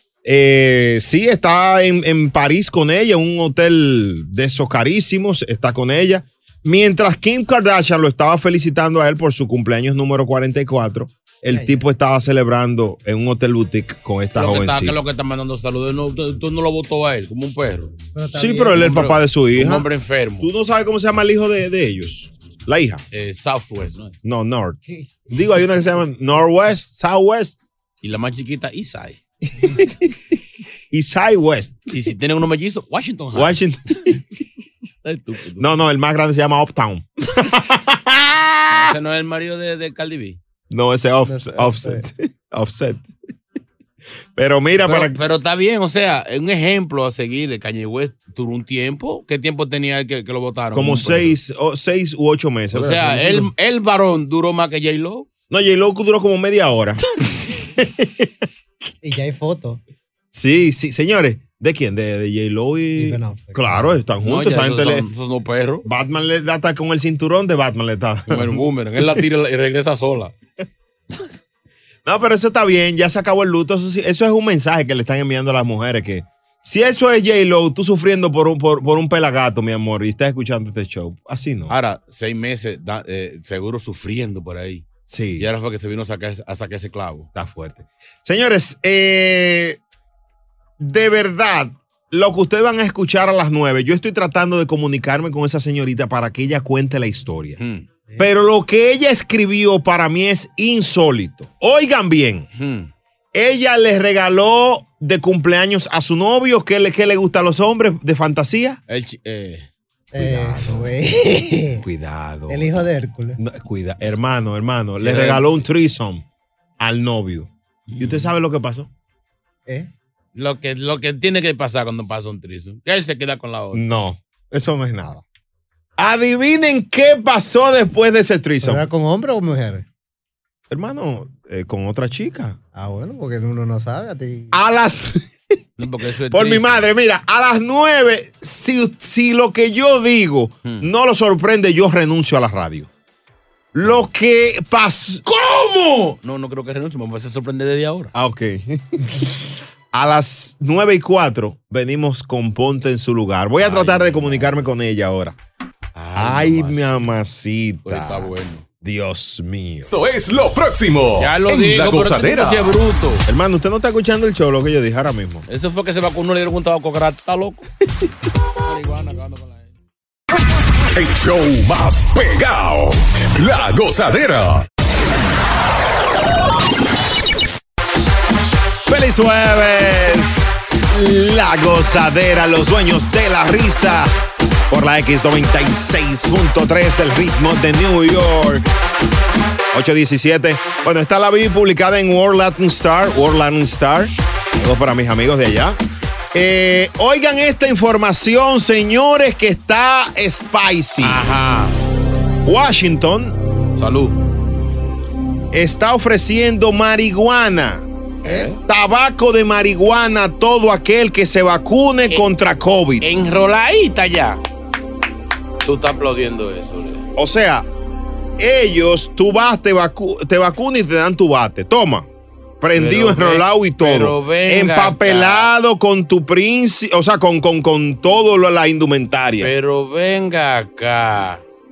Eh, sí, está en, en París con ella, un hotel de esos carísimos, está con ella. Mientras Kim Kardashian lo estaba felicitando a él por su cumpleaños número 44, el tipo estaba celebrando en un hotel boutique con esta Lo que, está, que jovencita. lo que está mandando saludos, no, tú, tú no lo votó a él, como un perro. Sí, pero él es el Hombre- papá de su hija. Un hombre enfermo. ¿Tú no sabes cómo se llama el hijo de, de ellos? La hija. Eh, Southwest, ¿no? No, North. Digo, hay una que se llama Northwest, Southwest Y la más chiquita, Isai. y Southwest. Y si tienen uno mellizo, Washington High. Washington. No, no, el más grande se llama Uptown. ¡Ah! Ese no es el marido de, de Cardi B. No, ese off- offset. offset. Pero mira, pero, para pero está bien, o sea, es un ejemplo a seguir. El Kanye West duró un tiempo. ¿Qué tiempo tenía él que, que lo votaron? como seis, o- seis u ocho meses. O ¿verdad? sea, Sí, el, sí. el varón duró más que J-Lo. No, J-Lo duró como media hora. Y ya hay fotos. Sí, sí, señores. ¿De quién? De, de J-Lo y... Claro, están No, juntos. ya esa esos gente le- son- esos son perros. Batman le da hasta con el cinturón de Batman. Le da. Como el boomerang. Él la tira y regresa sola. No, pero eso está bien, ya se acabó el luto. Eso, sí- eso es un mensaje que le están enviando a las mujeres que si eso es J-Lo, tú sufriendo por un, por, por un pelagato, mi amor, y estás escuchando este show. Así no. Ahora, seis meses, da- eh, seguro sufriendo por ahí. Sí. Y ahora fue que se vino a sacar, a sacar ese clavo. Está fuerte. Señores, eh, de verdad, lo que ustedes van a escuchar a las 9, yo estoy tratando de comunicarme con esa señorita para que ella cuente la historia. Hmm, Pero lo que ella escribió para mí es insólito. Oigan bien. hmm. Ella le regaló de cumpleaños a su novio. ¿Qué le, qué le gusta a los hombres de fantasía? El chi- eh, Eso, güey. Cuidado. El hijo de Hércules. No, cuida, hermano, hermano. Sí, le era- regaló un threesome al novio. ¿Y usted sabe lo que pasó? Lo que, lo que tiene que pasar cuando pasa un trizo. Que él se queda con la otra. No, eso no es nada. Adivinen qué pasó después de ese threesome. ¿Era con hombre o mujer? Hermano, eh, con otra chica. Ah, bueno, porque uno no sabe a ti. A las. Por mi madre, mira, a las nueve, si, si lo que yo digo Hmm. no lo sorprende, yo renuncio a la radio. Lo que pasó. ¿Cómo? No, no creo que renuncie. Me va a hacer sorprender desde ahora. Ah, ok. A las nueve y cuatro venimos con Ponte en su lugar. Voy a tratar de comunicarme con ella ahora. Ay, mi amacita. Dios mío. Esto es lo próximo. Ya lo en digo, la pero este gozadera. tipo sí es bruto. Hermano, usted no está escuchando el show, lo que yo dije ahora mismo. Eso fue que se vacunó, le dieron un tabaco gratis. Está loco. El show más pegado. La gozadera. ¡Feliz jueves! La gozadera, los dueños de la risa. Por la X96.3, el ritmo de New York. 817. Bueno, está la vi publicada en World Latin Star. World Latin Star. Saludos para mis amigos de allá. Eh, oigan esta información, señores, que está spicy. Ajá. Washington. Salud. Está ofreciendo marihuana. Tabaco de marihuana a todo aquel que se vacune contra COVID. Enroladita ya. Tú estás aplaudiendo eso. Leo. O sea, ellos, tú vas, te, vacu- te vacunas y te dan tu bate. Toma. Prendido, Pero ve- enrolado y pero todo. venga Empapelado con tu príncipe, o sea, con, con, con todo lo- la indumentaria. Pero venga acá.